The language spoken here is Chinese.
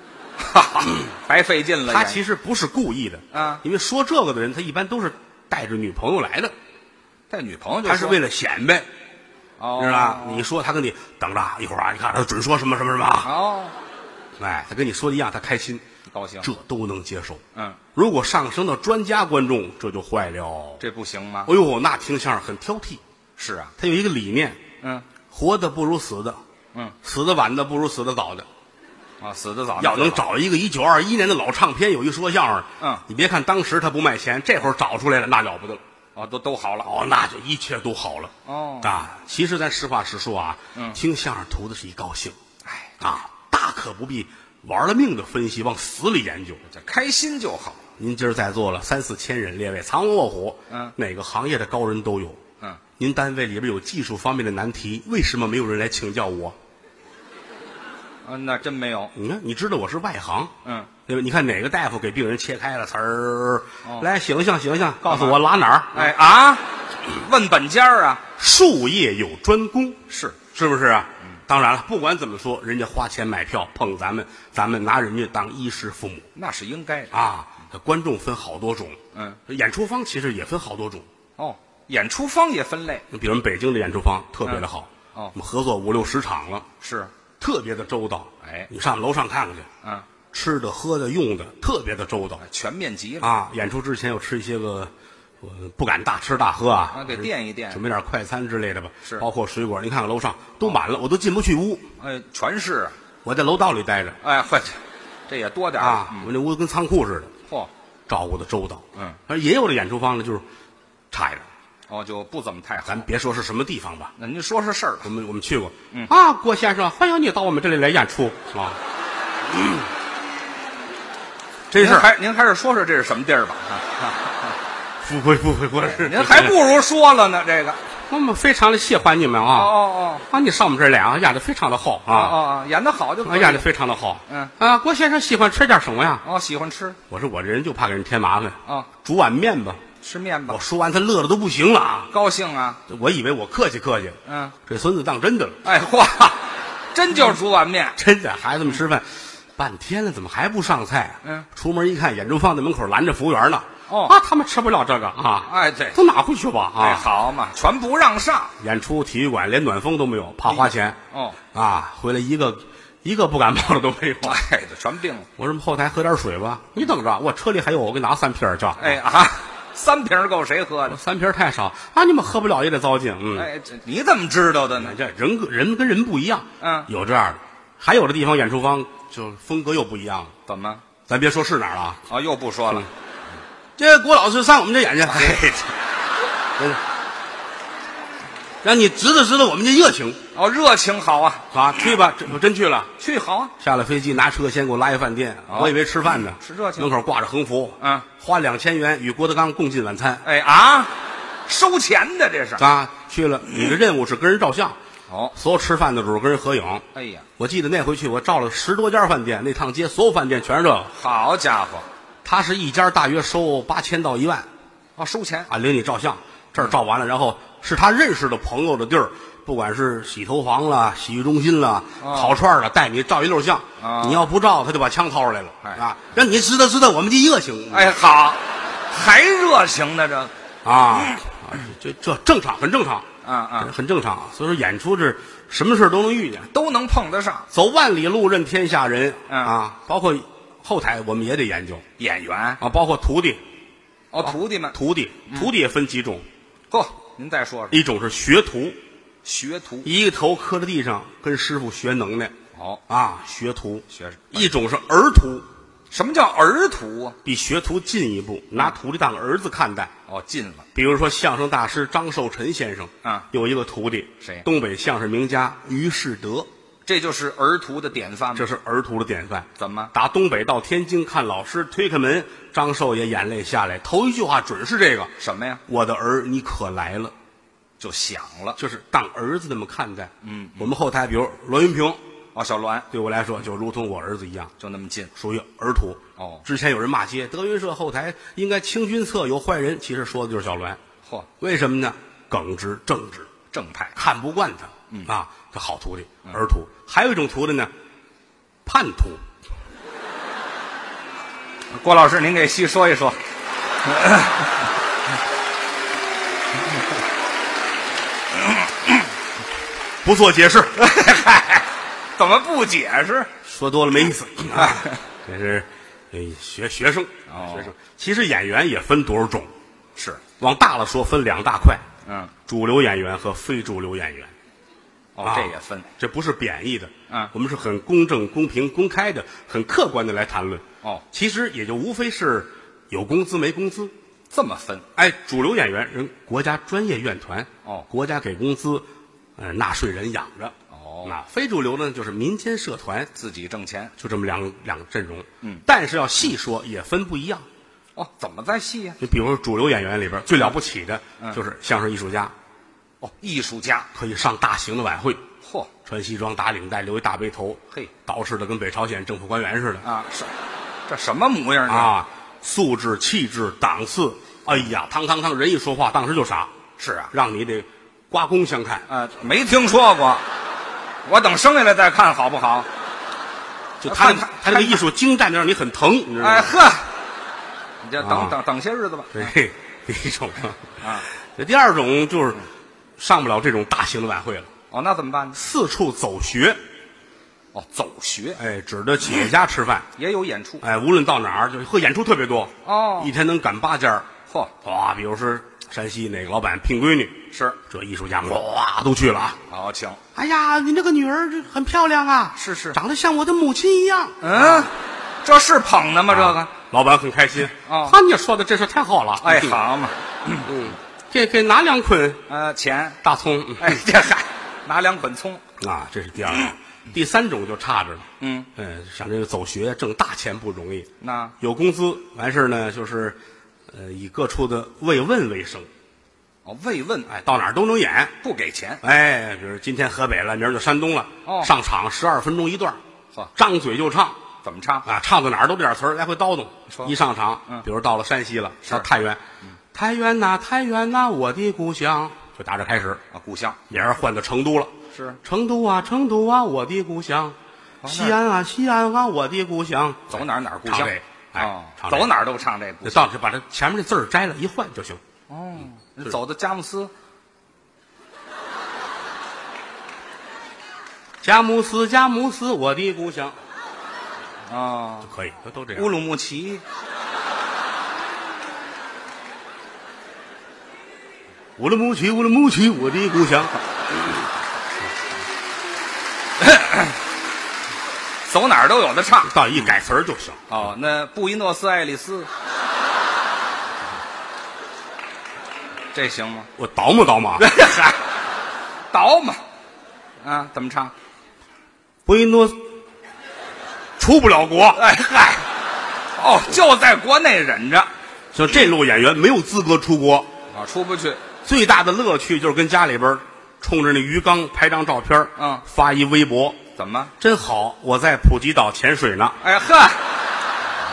哈哈，白费劲了。他演其实不是故意的啊因为说这个的人，他一般都是带着女朋友来的，带女朋友就他是为了了显摆，哦，是吧？你说他跟你等着啊一会儿啊，你看他准说什么什么什么啊，哦，哎，他跟你说的一样，他开心，高兴。这都能接受。嗯，如果上升到专家观众，这就坏了。这不行吗？哎呦，那听相声很挑剔，是啊，他有一个理念，嗯活的不如死的，嗯，死的晚的不如死的早的。啊，死的早，要能找一个一九二一年的老唱片，有一说相声，嗯你别看当时他不卖钱，这会儿找出来了，那了不得了。哦，都都好了。哦，那就一切都好了。哦啊，其实咱实话实说啊，嗯听相声图的是一高兴哎，啊，大可不必玩了命的分析，往死里研究。这开心就好。您今儿在座了三四千人，列位藏龙卧虎，嗯哪个行业的高人都有。嗯，您单位里边有技术方面的难题，为什么没有人来请教我？啊，那真没有。你看，你知道我是外行，嗯，对吧？你看哪个大夫给病人切开了，词儿、哦来醒醒醒醒，告诉干嘛我拉哪儿？哎啊，问本家儿啊，术业有专攻，是是不是啊？当然了，不管怎么说，人家花钱买票碰咱们，咱们拿人家当衣食父母那是应该的。啊。这观众分好多种，嗯，演出方其实也分好多种。哦，演出方也分类比如我们北京的演出方特别的好，嗯哦我们合作五六十场了，是，特别的周到。哎你上楼上看看去，嗯，吃的、喝的、用的特别的周到全面极了。啊。演出之前又吃一些个，我不敢大吃大喝啊，啊给垫一垫准备点快餐之类的吧，是包括水果。你看看楼上都满了，我都进不去屋，哎，全是啊。我在楼道里待着。哎， 坏，这也多点儿啊，我那屋子跟仓库似的，嚯、照顾的周到。嗯，而也有的演出方呢，就是差一点。哦，就不怎么太好咱。别说是什么地方吧，那您说说事儿吧我们我们去过。嗯啊，郭先生，欢迎你到我们这里来演出 啊。嗯真您是还您还是说说这是什么地儿吧？啊不会不会，我是您还不如说了呢。这个，我们非常的喜欢你们哦啊哦啊！你上我们这儿来啊，演的非常的好哦哦啊，哦，演的好就可啊以。演的非常的好。嗯啊，郭先生喜欢吃点什么呀？哦，喜欢吃我说我这人就怕给人添麻烦，啊，煮碗面吧。吃面吧我，说完他乐的都不行了啊！高兴啊，我以为我客气客气，嗯，这孙子当真的了，哎，嚯，真就煮碗面，真的，孩子们吃饭、半天了，怎么还不上菜、啊？嗯，出门一看，眼中放在门口拦着服务员呢。哦啊，他们吃不了这个啊，哎对都拿回去吧啊。哎，好嘛，全不让上，演出体育馆连暖风都没有，怕花钱、哦，啊，回来一个一个不感冒的都没有。哎，这全病了，我说我们后台喝点水吧，你等着，我车里还有，我给你拿三瓶儿去。哎，啊，三瓶儿够谁喝的？三瓶儿太少啊，你们喝不了也得糟践。嗯，哎，这你怎么知道的呢？这哎人跟人跟人不一样，嗯有这样的，还有的地方演出方就风格又不一样了。怎么？咱别说是哪儿了啊，哦，又不说了，这郭老师上我们这演去，哎，这让你知道知道我们这热情哦，热情好啊，啊！去吧，这我真去了。去好啊，下了飞机，拿车先给我拉一饭店，哦我以为吃饭呢，吃热情门口挂着横幅，嗯，花两千元与郭德纲共进晚餐哎啊，收钱的这是，啊！去了，你的任务是跟人照相，哦，所有吃饭的主跟人合影。哎呀，我记得那回去，我照了十多家饭店，那趟街所有饭店全是这个。好家伙，他是一家大约收八千到一万哦，收钱，啊，领你照相，这儿照完了，然后是他认识的朋友的地儿，不管是洗头房了、洗浴中心了、烤串儿了，带你照一溜相。啊你要不照，他就把枪掏出来了哎啊！让你知道知道我们这热情。哎，好，还热情呢这，啊，啊这这正常，很正常，啊啊，很正常。所以说演出是什么事儿都能遇见，都能碰得上走万里路任天下人嗯啊，包括后台我们也得研究演员啊，包括徒弟，哦，徒弟们，徒弟，嗯徒弟也分几种，呵，您再说说一种是学徒，学徒，一个头磕在地上跟师傅学能耐好，啊，学徒；哦学生一种是儿徒，什么叫儿徒啊？比学徒进一步，拿徒弟当儿子看待。哦，进了，比如说相声大师张寿臣先生，嗯有一个徒弟，谁东北相声名家于士德，这就是儿徒的典范吗？这是儿徒的典范。怎么？打东北到天津看老师，推开门，张寿也眼泪下来，头一句话准是这个什么呀？：“我的儿，你可来了。就响”了就是当儿子那么看待。嗯，我们后台比如罗云平，哦，小栾对我来说就如同我儿子一样，就那么近，属于儿徒。哦之前有人骂街，德云社后台应该清君侧有坏人，其实说的就是小栾。嚯，为什么呢？耿直正直，正派看不惯他。嗯啊，这好徒弟，儿徒。还有一种徒弟呢，叛徒。郭老师，您给细说一说。不做解 释，嗨，怎么不解释？说多了没意 思啊。这是呃学学生，哦学生。其实演员也分多少种，是，往大了说分两大块，嗯，主流演员和非主流演员。哦啊，这也分，这不是贬义的，嗯我们是很公正、公平、公开的、很客观的来谈论。哦，其实也就无非是有工资没工资。这么分，哎，主流演员人国家专业院团，哦国家给工资，呃，纳税人养着。哦那非主流呢，就是民间社团，自己挣钱。就这么两两个阵容。嗯，但是要细说也分不一样。哦，怎么在戏呀、你比如说主流演员里边最了不起的嗯就是相声艺术家，哦，艺术家，可以上大型的晚会，嚯，穿西装打领带，留一大背头，嘿，捯饬的跟北朝鲜政府官员似的啊，是，这什么模样啊？啊，素质、气质、档次，哎呀，堂堂堂人一说话，当时就傻，是啊，让你得刮目相看。啊，没听说过，我等生下来再看好不好？就他看啊他他这个艺术精湛的让你很疼，你知道哎吗？呵，你就等、啊等等些日子吧。 对，哎第一种啊，这 第二种就是上不了这种大型的晚会了，哦，那怎么办呢？四处走学。哦，走学哎，指着企业家吃饭，也有演出。哎，无论到哪儿，就是会演出特别多哦一天能赶八家儿嚯，哇，比如说山西哪个老板聘闺女，是，这艺术家哇都去了啊。好，请，哎呀，你这个女儿这很漂亮啊，是是长得像我的母亲一样。嗯，这是捧的吗？这个，老板很开心哦他你说的这事太啊好了，哎，嗯，好嘛，给给拿两捆呃，钱，大葱，嗯哎，这嗨，拿两捆葱，啊，这是第二种，第三种就差着了，嗯，嗯，像这个走学挣大钱不容易，那有工资完事儿呢，就是，呃，以各处的慰问为生，哦，慰问，哎，哎，到哪儿都能演，不给钱，哎，比如今天河北了，明儿就山东了，哦上场十二分钟一段儿呵，张嘴就唱怎么唱？啊，唱到哪儿都这点词儿，来回叨叨。说一上场，嗯比如到了山西了，到太原，太原呐、太原呐、我的故乡，就打这开始，啊，故乡也是换到成都了，是成都啊，成都啊，我的故乡，那儿西安啊，西安啊，我的故乡，走哪儿哪儿故唱乡这个，哎哦，唱这个走哪儿都唱这故就乡。到这把这前面这字儿摘了一换就行。哦，走到佳木斯，佳木斯，佳木斯，我的故乡，哦，可以，都都这样乌。鲁木齐，乌鲁木齐，乌鲁木齐，我的故乡。走哪儿都有的唱。到一改词儿就行。哦，那布宜诺斯艾利斯，这行吗？。我倒磨啊倒磨 嗨，倒嘛，啊，怎么唱？布宜诺斯出不了国，哎嗨，哦，就在国内忍着啊像这路演员没有资格出国。，出不去。最大的乐趣就是跟家里边儿冲着那鱼缸拍张照片，嗯发一微博，怎么？真好。我在普吉岛潜水呢，哎呵，